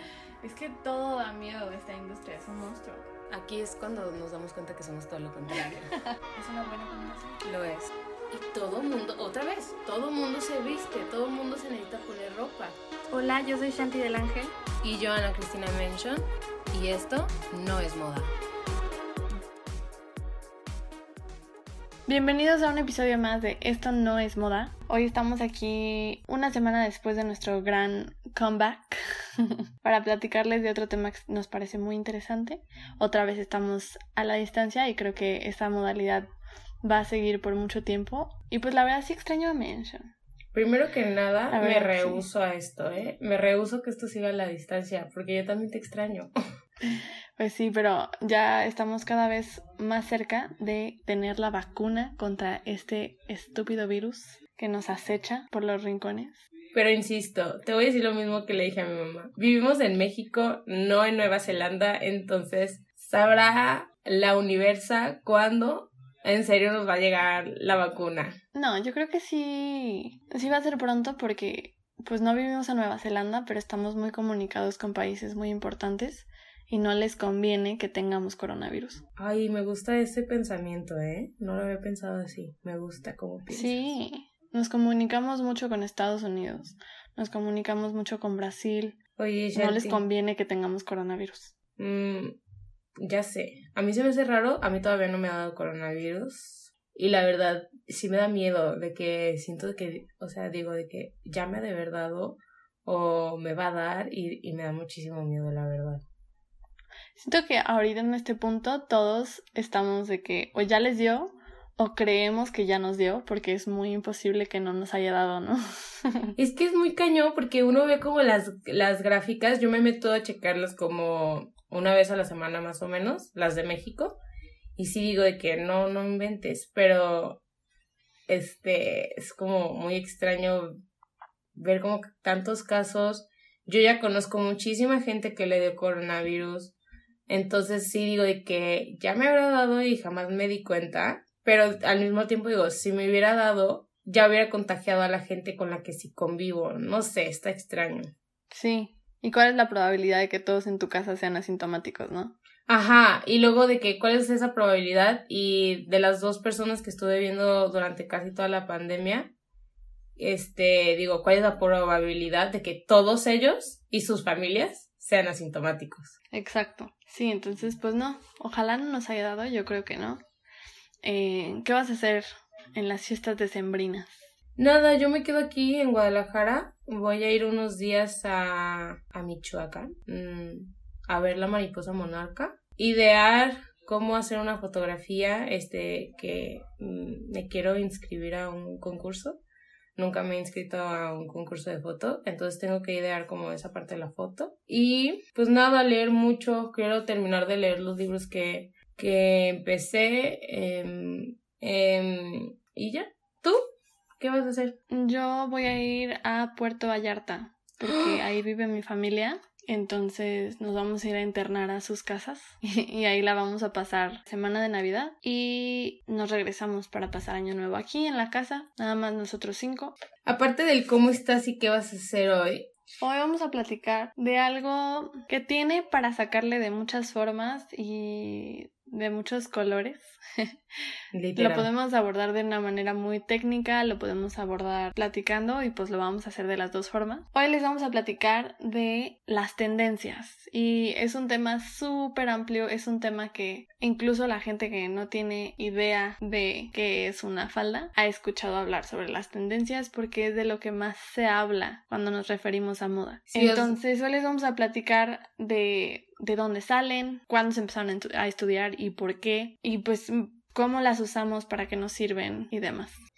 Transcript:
es que todo da miedo esta industria, es un monstruo. Aquí es cuando nos damos cuenta que somos todo lo contrario. es una buena combinación. Lo es. Y todo mundo, otra vez, todo mundo se viste, todo mundo se necesita poner ropa. Hola, yo soy Shanti del Ángel. Y yo, Ana Cristina Mention. Y esto no es moda. Bienvenidos a un episodio más de Esto no es moda. Hoy estamos aquí una semana después de nuestro gran comeback para platicarles de otro tema que nos parece muy interesante. Otra vez estamos a la distancia y creo que esta modalidad va a seguir por mucho tiempo. Y pues la verdad sí extraño a Mention. Primero que nada, me rehuso a esto, ¿eh? Me rehuso que esto siga a la distancia, porque yo también te extraño. Pues sí, pero ya estamos cada vez más cerca de tener la vacuna contra este estúpido virus que nos acecha por los rincones. Pero insisto, te voy a decir lo mismo que le dije a mi mamá. Vivimos en México, no en Nueva Zelanda, entonces sabrá la universa cuándo en serio nos va a llegar la vacuna. No, yo creo que sí, sí va a ser pronto porque pues no vivimos en Nueva Zelanda, pero estamos muy comunicados con países muy importantes y no les conviene que tengamos coronavirus. Ay, me gusta ese pensamiento, ¿eh? No lo había pensado así. Me gusta cómo piensas. Sí, nos comunicamos mucho con Estados Unidos, nos comunicamos mucho con Brasil. Oye, No les conviene que tengamos coronavirus. Mm, ya sé. A mí se me hace raro, a mí todavía no me ha dado coronavirus. Y la verdad, sí me da miedo de que siento que, o sea, digo, de que ya me ha de haber dado o me va a dar y, y me da muchísimo miedo, la verdad. Siento que ahorita en este punto todos estamos de que o ya les dio o creemos que ya nos dio porque es muy imposible que no nos haya dado, ¿no? es que es muy cañón porque uno ve como las, las gráficas, yo me meto a checarlas como una vez a la semana más o menos, las de México, y sí digo de que no, no inventes, pero este es como muy extraño ver como tantos casos. Yo ya conozco muchísima gente que le dio coronavirus, entonces sí digo de que ya me habrá dado y jamás me di cuenta, pero al mismo tiempo digo, si me hubiera dado, ya hubiera contagiado a la gente con la que sí convivo. No sé, está extraño. Sí. ¿Y cuál es la probabilidad de que todos en tu casa sean asintomáticos, no? Ajá, y luego de que cuál es esa probabilidad y de las dos personas que estuve viendo durante casi toda la pandemia, este, digo, cuál es la probabilidad de que todos ellos y sus familias sean asintomáticos. Exacto. Sí, entonces, pues no, ojalá no nos haya dado, yo creo que no. Eh, ¿Qué vas a hacer en las fiestas decembrinas? Nada, yo me quedo aquí en Guadalajara. Voy a ir unos días a, a Michoacán mm, a ver la mariposa monarca. Idear cómo hacer una fotografía, este, que mm, me quiero inscribir a un concurso nunca me he inscrito a un concurso de foto, entonces tengo que idear como esa parte de la foto. Y pues nada, leer mucho, quiero terminar de leer los libros que, que empecé em, em, y ya. ¿Tú? ¿Qué vas a hacer? Yo voy a ir a Puerto Vallarta, porque ahí vive mi familia entonces nos vamos a ir a internar a sus casas y ahí la vamos a pasar semana de Navidad y nos regresamos para pasar año nuevo aquí en la casa, nada más nosotros cinco. Aparte del cómo estás y qué vas a hacer hoy. Hoy vamos a platicar de algo que tiene para sacarle de muchas formas y de muchos colores. lo podemos abordar de una manera muy técnica, lo podemos abordar platicando y pues lo vamos a hacer de las dos formas. Hoy les vamos a platicar de las tendencias y es un tema súper amplio, es un tema que incluso la gente que no tiene idea de qué es una falda ha escuchado hablar sobre las tendencias porque es de lo que más se habla cuando nos referimos a moda. Entonces hoy les vamos a platicar de de dónde salen, cuándo se empezaron a estudiar y por qué, y pues cómo las usamos para qué nos sirven y demás.